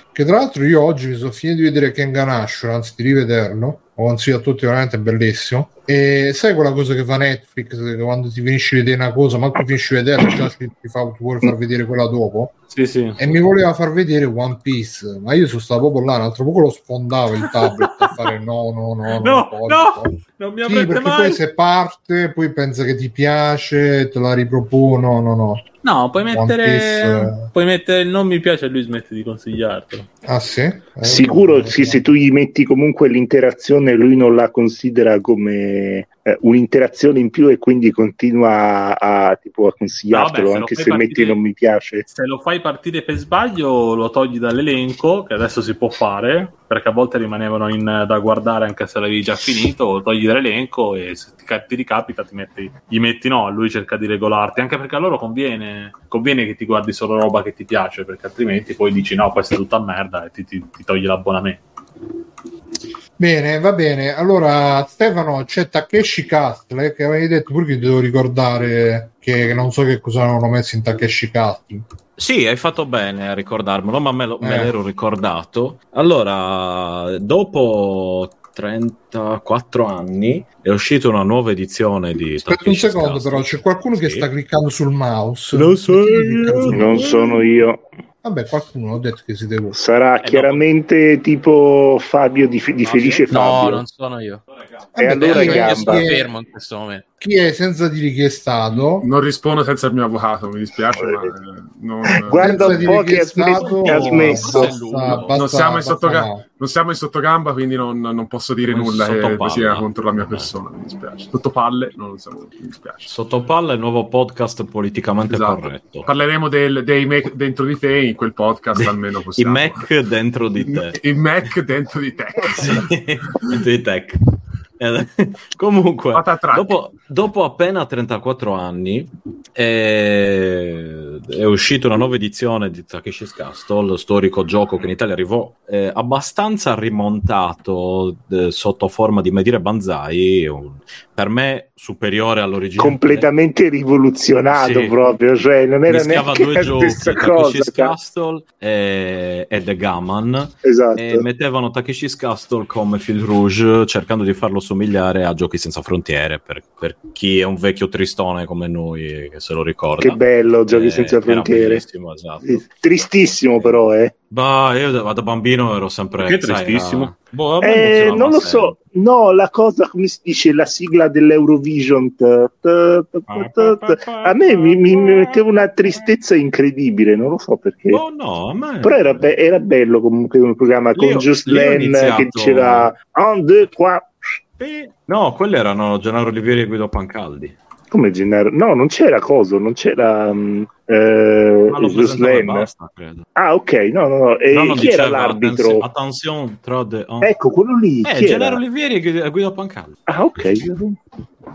Che tra l'altro io oggi mi sono finito di vedere Kengan Ashur, anzi di rivederlo. Lo consiglio a tutti, veramente bellissimo. E sai quella cosa che fa Netflix che quando ti finisci di vedere una cosa, ma tu finisci di vedere, già ti, fa, ti vuole far vedere quella dopo? Sì, sì. E mi voleva far vedere One Piece, ma io sono stato proprio là, un altro poco lo sfondavo il tablet a fare no, no, no, no, no, no, no non mi sì, perché mai. poi se parte, poi pensa che ti piace, te la ripropono, no, no. No, puoi mettere, Piece... puoi mettere non mi piace e lui smette di consigliartelo. Ah sì? Eh, Sicuro sì, se tu gli metti comunque l'interazione lui non la considera come eh, un'interazione in più e quindi continua a, a, tipo, a consigliartelo no, anche se partire, metti non mi piace. Se lo fai partire per sbaglio lo togli dall'elenco, che adesso si può fare, perché a volte rimanevano in, da guardare anche se l'avevi già finito, lo togli dall'elenco e se ti, ti ricapita ti metti, gli metti no, lui cerca di regolarti, anche perché a loro conviene, conviene che ti guardi solo roba che ti piace, perché altrimenti poi dici no, questa è tutta merda e ti, ti, ti togli l'abbonamento. Bene, va bene. Allora, Stefano, c'è Takeshi Castle che avevi detto pure che devo ricordare che non so che cosa hanno messo in Takeshi Castle. Sì, hai fatto bene a ricordarmelo, ma me, lo, eh. me l'ero ricordato. Allora, dopo 34 anni è uscita una nuova edizione di Aspetta un secondo Castle. però c'è qualcuno sì. che sta cliccando sul mouse non, so io. non sono io Vabbè, qualcuno ha detto che siete voi. Sarà eh, chiaramente no. tipo Fabio di, di Felice Fabio. No, non sono io. E Vabbè, allora io gamba. fermo in questo momento. Chi è senza dire chi è stato? Non rispondo senza il mio avvocato, mi dispiace. Ma, eh, non, Guarda un po' che ha smesso. Ha smesso. Basta, basta, non, siamo sottogamba, non, siamo in sottogamba, quindi non, non posso dire non nulla che sia contro la mia persona. Mi dispiace. Sotto palle, non siamo, mi dispiace. Sotto palle, il nuovo podcast politicamente esatto. corretto. Parleremo del, dei Mac dentro di te in quel podcast almeno possiamo. I Mac dentro di te. I Mac dentro di te. sì, dentro di te. Eh, comunque, dopo, dopo, appena 34 anni è, è, uscita una nuova edizione di Takeshi's Castle, storico gioco che in Italia arrivò eh, abbastanza rimontato eh, sotto forma di Medire Banzai, un, per me superiore all'originale. Completamente rivoluzionato sì. proprio, cioè non era neanche due giochi, Takeshi's Castle e, e, The Gaman, esatto. e mettevano Takeshi's Castle come Fil Rouge cercando di farlo somigliare a Giochi senza frontiere per, per, chi è un vecchio tristone come noi che se lo ricorda. Che bello Giochi eh, senza frontiere. Esatto. Tristissimo però, eh. Bah, io da, bambino ero sempre... Che tristissimo. Sai, boh, eh, non lo so, no, la cosa, come si dice, la sigla dell'Eurovision, a me mi, mi, metteva una tristezza incredibile, non lo so perché. Oh, no, me... Però era, be- era, bello comunque un programma con Just Len che diceva 1, 2, 4. No, quelli erano Gennaro Olivieri e Guido Pancaldi. Come Gennaro? No, non c'era Coso, non c'era... Um, eh, basta, ah, ok, no, no, no. E no, chi era l'arbitro? Attenzione, trode, oh. Ecco, quello lì. Eh, Gennaro Olivieri e Guido Pancaldi. Ah, ok.